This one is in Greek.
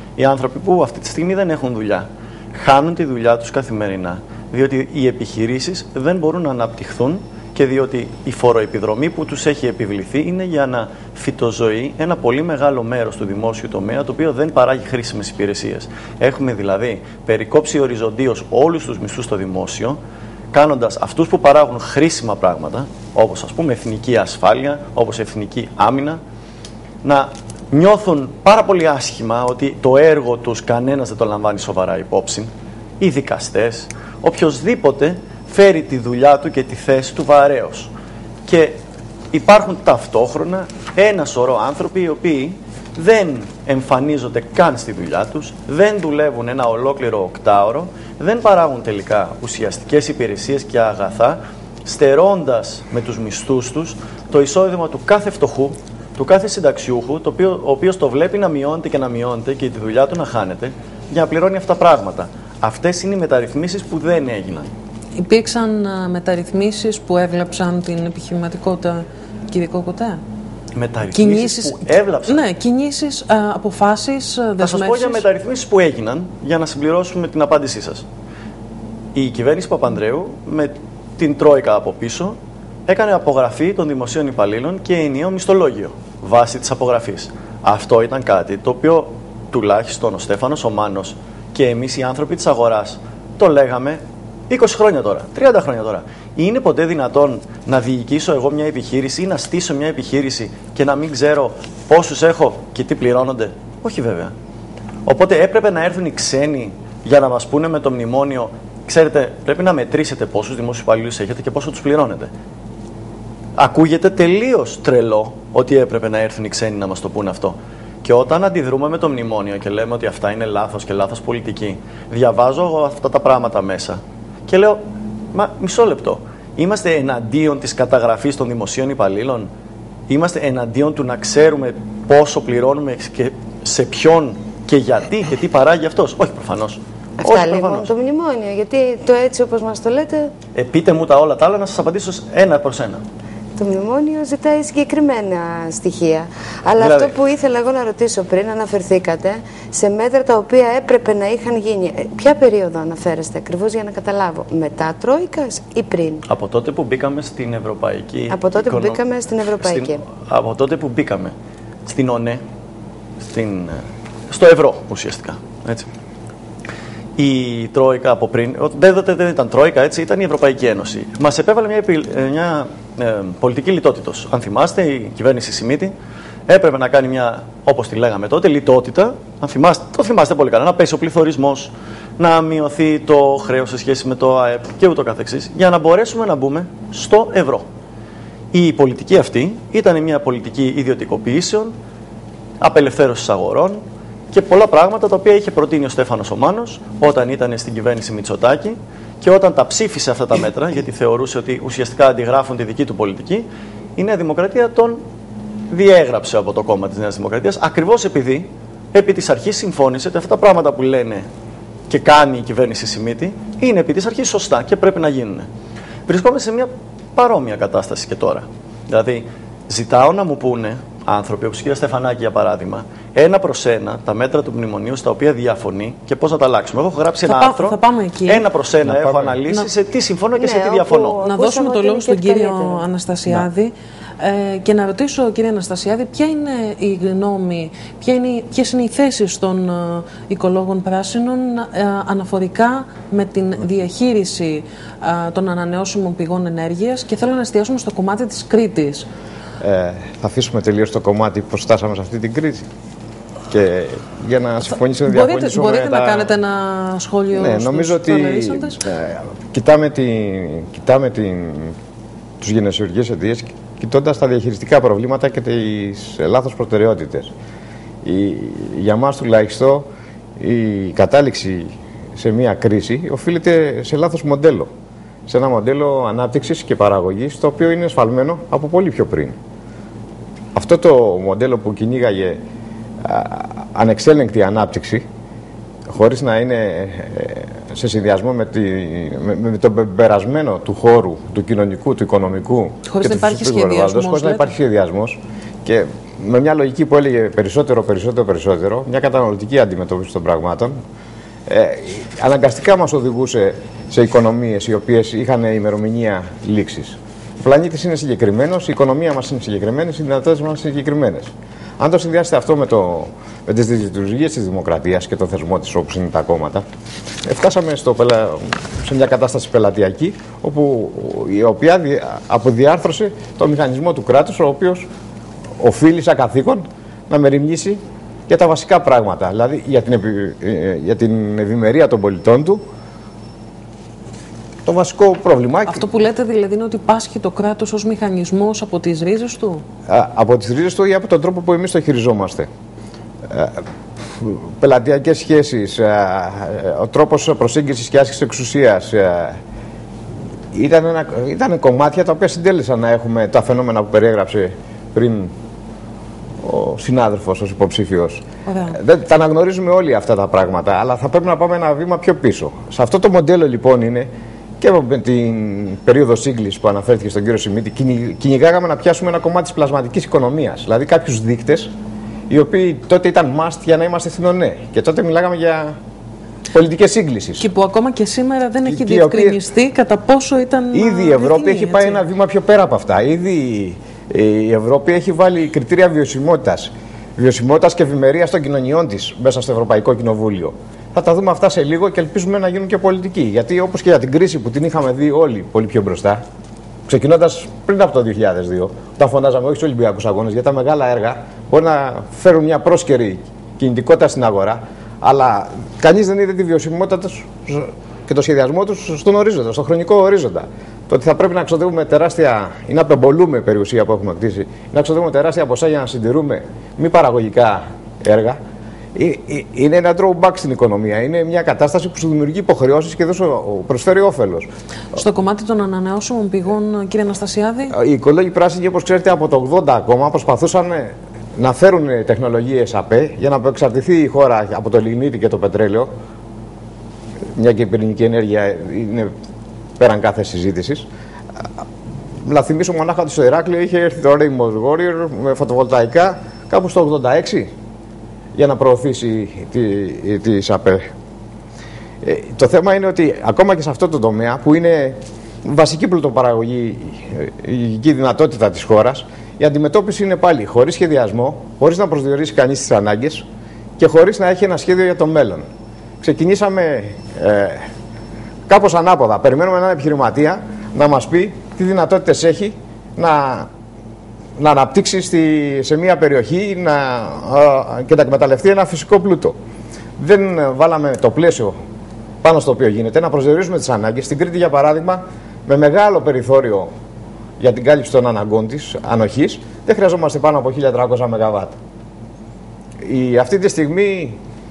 Οι άνθρωποι που αυτή τη στιγμή δεν έχουν δουλειά, χάνουν τη δουλειά τους καθημερινά, διότι οι επιχειρήσεις δεν μπορούν να αναπτυχθούν και διότι η φοροεπιδρομή που τους έχει επιβληθεί είναι για να φυτοζωεί ένα πολύ μεγάλο μέρος του δημόσιου τομέα το οποίο δεν παράγει χρήσιμες υπηρεσίες. Έχουμε δηλαδή περικόψει οριζοντίως όλους τους μισθούς στο δημόσιο κάνοντας αυτούς που παράγουν χρήσιμα πράγματα όπως ας πούμε εθνική ασφάλεια, όπως εθνική άμυνα να νιώθουν πάρα πολύ άσχημα ότι το έργο τους κανένας δεν το λαμβάνει σοβαρά υπόψη οι δικαστές, οποιοδήποτε φέρει τη δουλειά του και τη θέση του βαρέως. Και υπάρχουν ταυτόχρονα ένα σωρό άνθρωποι οι οποίοι δεν εμφανίζονται καν στη δουλειά τους, δεν δουλεύουν ένα ολόκληρο οκτάωρο, δεν παράγουν τελικά ουσιαστικές υπηρεσίες και αγαθά, στερώντας με τους μισθούς τους το εισόδημα του κάθε φτωχού, του κάθε συνταξιούχου, το οποίο, ο οποίος το βλέπει να μειώνεται και να μειώνεται και τη δουλειά του να χάνεται, για να πληρώνει αυτά τα πράγματα. Αυτές είναι οι μεταρρυθμίσεις που δεν έγιναν. Υπήρξαν μεταρρυθμίσεις που έβλεψαν την επιχειρηματικότητα κύριε Κοκοτέ. Μεταρρυθμίσεις που έβλαψαν. Ναι, κινήσεις, α, αποφάσεις, Θα δεσμεύσεις. σας πω για μεταρρυθμίσεις που έγιναν για να συμπληρώσουμε την απάντησή σας. Η κυβέρνηση Παπανδρέου με την Τρόικα από πίσω έκανε απογραφή των δημοσίων υπαλλήλων και ενιαίο μισθολόγιο βάσει της απογραφής. Αυτό ήταν κάτι το οποίο τουλάχιστον ο Στέφανος, ο Μάνος και εμείς οι άνθρωποι της αγοράς το λέγαμε 20 χρόνια τώρα, 30 χρόνια τώρα. Είναι ποτέ δυνατόν να διοικήσω εγώ μια επιχείρηση ή να στήσω μια επιχείρηση και να μην ξέρω πόσους έχω και τι πληρώνονται; Όχι βέβαια. Οπότε έπρεπε να έρθουν οι ξένοι για να μας πούνε με το μνημόνιο Ξέρετε, πρέπει να μετρήσετε πόσους δημόσιους υπαλλήλους έχετε και πόσο τους πληρώνετε. Ακούγεται τελείως τρελό ότι έπρεπε να έρθουν οι ξένοι να μας το πούνε αυτό. Και όταν αντιδρούμε με το μνημόνιο και λέμε ότι αυτά είναι λάθος και λάθος πολιτική, διαβάζω εγώ αυτά τα πράγματα μέσα και λέω, Μα μισό λεπτό. Είμαστε εναντίον της καταγραφής των δημοσίων υπαλλήλων; Είμαστε εναντίον του να ξέρουμε πόσο πληρώνουμε και σε ποιον και γιατί και τι παράγει αυτός; Όχι προφανώς. Αυτά λοιπόν το μνημόνιο. Γιατί το έτσι όπως μας το λέτε, Ε, πείτε μου τα όλα τα άλλα να σας απαντήσω ένα προς ένα. Το μνημόνιο ζητάει συγκεκριμένα στοιχεία. Αλλά Δηλαδή; αυτό που ήθελα εγώ να ρωτήσω πριν, αναφερθήκατε σε μέτρα τα οποία έπρεπε να είχαν γίνει. Ε, Ποια περίοδο αναφέρεστε ακριβώς για να καταλάβω, μετά Τρόικας ή πριν; Από τότε που μπήκαμε στην Ευρωπαϊκή. Από τότε που Οικονο- μπήκαμε στην Ευρωπαϊκή. από τότε που μπήκαμε στην ΟΝΕ, στην, ε, στο ευρώ ουσιαστικά. Έτσι. Η Τρόικα από πριν, ο- δεν, δεν, δεν ήταν Τρόικα, έτσι, ήταν η Ευρωπαϊκή Ένωση. Μας επέβαλε μια, επι- ε, μια ε, πολιτική λιτότητα. Αν θυμάστε, η κυβέρνηση Σιμίτη έπρεπε να κάνει μια, όπως τη λέγαμε τότε, λιτότητα. Αν θυμάστε, το θυμάστε πολύ καλά, να πέσει ο πληθωρισμός, να μειωθεί το χρέος σε σχέση με το ΑΕΠ και ούτω καθεξής, για να μπορέσουμε να μπούμε στο ευρώ. Η πολιτική αυτή ήταν μια πολιτική ιδιωτικοποιήσεων, απελευθέρωσης αγορών και πολλά πράγματα τα οποία είχε προτείνει ο Στέφανος Ομάνος όταν ήταν στην κυβέρνηση Μητσοτάκη και όταν τα ψήφισε αυτά τα μέτρα, γιατί θεωρούσε ότι ουσιαστικά αντιγράφουν τη δική του πολιτική, η Νέα Δημοκρατία τον διέγραψε από το κόμμα της Νέας Δημοκρατίας, ακριβώς επειδή επί της αρχής συμφώνησε ότι αυτά τα πράγματα που λένε και κάνει η κυβέρνηση Σιμίτη είναι επί της αρχής σωστά και πρέπει να γίνουν. Βρισκόμαστε σε μια παρόμοια κατάσταση και τώρα. Δηλαδή, ζητάω να μου πούνε άνθρωποι, όπως η κυρία Στεφανάκη για παράδειγμα, ένα προς ένα τα μέτρα του μνημονίου στα οποία διαφωνεί και πώς να τα αλλάξουμε. Εγώ έχω γράψει Θα ένα πά- άρθρο. θα πάμε εκεί. Ένα προς ένα Να έχω πάμε. αναλύσει Να- σε τι συμφωνώ και σε Ναι, τι όπου- διαφωνώ. Να Ακούσαμε δώσουμε το ότι λόγο είναι στον και κύριο καλύτερο. Αναστασιάδη ε, και να ρωτήσω, κύριε Αναστασιάδη, ποια είναι η γνώμη, ποια είναι, ποιες είναι οι θέσεις των ε, οικολόγων πράσινων ε, αναφορικά με την διαχείριση ε, των ανανεώσιμων πηγών ενέργειας; Και θέλω να εστιάσουμε στο κομμάτι της Κρήτης. Ε, θα αφήσουμε τελείως το κομμάτι που φτάσαμε σε αυτή την κρίση. Και για να συμφωνήσουμε, να Μπορείτε, διαφωνήσουμε μπορείτε με να τα- κάνετε ένα σχόλιο Ναι, στους νομίζω ότι προαναλύσαντες. ε, κοιτάμε, την, κοιτάμε την, τους γενεσιουργικές αιτίες κοιτώντας τα διαχειριστικά προβλήματα και τις ε, λάθος προτεραιότητες. Η, για μας τουλάχιστον η κατάληξη σε μια κρίση οφείλεται σε λάθος μοντέλο. Σε ένα μοντέλο ανάπτυξης και παραγωγής το οποίο είναι σφαλμένο από πολύ πιο πριν. Αυτό το μοντέλο που κυνήγαγε α, ανεξέλεγκτη ανάπτυξη χωρίς να είναι ε, σε συνδυασμό με, τη, με, με τον περασμένο του χώρου, του κοινωνικού, του οικονομικού Χωρίς και να του υπάρχει φυσικού περιβάλλοντος, σχεδιασμός, χωρίς να λέτε. υπάρχει σχεδιασμός και με μια λογική που έλεγε περισσότερο, περισσότερο, περισσότερο, μια καταναλωτική αντιμετώπιση των πραγμάτων, ε, αναγκαστικά μας οδηγούσε σε οικονομίες οι οποίες είχαν ημερομηνία λήξης. Ο πλανήτης είναι συγκεκριμένος, η οικονομία μας είναι συγκεκριμένη, οι δυνατότητες μας είναι συγκεκριμένες. Αν το συνδυάσετε αυτό με, το, με τις λειτουργίες της δημοκρατίας και το θεσμό της όπως είναι τα κόμματα, ε, φτάσαμε στο, πελα- σε μια κατάσταση πελατειακή, όπου, η οποία δι- αποδιάρθρωσε το μηχανισμό του κράτους, ο οποίος οφείλει σαν καθήκον να μεριμνήσει για τα βασικά πράγματα. Δηλαδή για την, επι- ε, για την ευημερία των πολιτών του, το βασικό πρόβλημα. Αυτό που λέτε δηλαδή είναι ότι πάσχει το κράτος ως μηχανισμός από τις ρίζες του; Α, από τις ρίζες του ή από τον τρόπο που εμείς το χειριζόμαστε. Ε, πελατειακές σχέσεις, ε, ε, ο τρόπος προσέγγισης και άσκησης εξουσίας, ε, ήταν, ένα, ήταν κομμάτια τα οποία συντέλεσαν να έχουμε τα φαινόμενα που περιέγραψε πριν ο συνάδελφος ως υποψήφιος. Ωραία. Ε, Δεν, τα αναγνωρίζουμε όλοι αυτά τα πράγματα, αλλά θα πρέπει να πάμε ένα βήμα πιο πίσω. Σε αυτό το μοντέλο λοιπόν είναι και με την περίοδος σύγκλησης που αναφέρθηκε στον κύριο Σιμίτη, κυνηγάγαμε να πιάσουμε ένα κομμάτι της πλασματικής οικονομίας. Δηλαδή κάποιους δείκτες, οι οποίοι τότε ήταν must για να είμαστε στην ΟΝΕ. Και τότε μιλάγαμε για πολιτικές σύγκλησης. Και που ακόμα και σήμερα δεν έχει διευκρινιστεί κατά πόσο ήταν. Ήδη η Ευρώπη έχει πάει ένα βήμα πιο πέρα από αυτά. Ήδη η Ευρώπη έχει βάλει κριτήρια βιωσιμότητας. Βιωσιμότητας και ευημερία των κοινωνιών της μέσα στο Ευρωπαϊκό Κοινοβούλιο. Θα τα δούμε αυτά σε λίγο και ελπίζουμε να γίνουν και πολιτικοί. Γιατί όπως και για την κρίση που την είχαμε δει όλοι πολύ πιο μπροστά, ξεκινώντας πριν από το 2002, όταν φωνάζαμε όχι στους Ολυμπιακούς Αγώνες, για τα μεγάλα έργα μπορεί να φέρουν μια πρόσκαιρη κινητικότητα στην αγορά, αλλά κανείς δεν είδε τη βιωσιμότητα τους και το σχεδιασμό τους στον ορίζοντα, στον χρονικό ορίζοντα. Το ότι θα πρέπει να ξοδεύουμε τεράστια ή να απεμπολούμε περιουσία που έχουμε κτίσει, να ξοδεύουμε τεράστια ποσά για να συντηρούμε μη παραγωγικά έργα, ε, ε, είναι ένα drawback στην οικονομία. Είναι μια κατάσταση που σου δημιουργεί υποχρεώσεις και δεν σου προσφέρει όφελος. Στο κομμάτι των ανανεώσιμων πηγών, κύριε Αναστασιάδη; Οι οικολόγοι πράσινοι, όπως ξέρετε, από το 80 ακόμα προσπαθούσαν να φέρουν τεχνολογίες ΑΠΕ για να εξαρτηθεί η χώρα από το λιγνίτη και το πετρέλαιο. Μια και η πυρηνική ενέργεια είναι πέραν κάθε συζήτησης. Να θυμίσω μονάχα ότι στο Ηράκλειο είχε έρθει το Rainbow Warrior με φωτοβολταϊκά κάπου στο 86 για να προωθήσει τη, τη ΣΑΠΕ. Ε, το θέμα είναι ότι ακόμα και σε αυτό το τομέα που είναι βασική πλουτοπαραγωγική δυνατότητα της χώρας η αντιμετώπιση είναι πάλι χωρίς σχεδιασμό, χωρίς να προσδιορίσει κανείς τις ανάγκες και χωρίς να έχει ένα σχέδιο για το μέλλον. Ξεκινήσαμε ε, κάπως ανάποδα. Περιμένουμε έναν επιχειρηματία να μας πει τι δυνατότητες έχει να να αναπτύξει στη, σε μια περιοχή να, και να εκμεταλλευτεί ένα φυσικό πλούτο. Δεν βάλαμε το πλαίσιο πάνω στο οποίο γίνεται, να προσδιορίζουμε τις ανάγκες. Στην Κρήτη, για παράδειγμα, με μεγάλο περιθώριο για την κάλυψη των αναγκών της ανοχής, δεν χρειαζόμαστε πάνω από 1300 ΜΒ. Η, αυτή τη στιγμή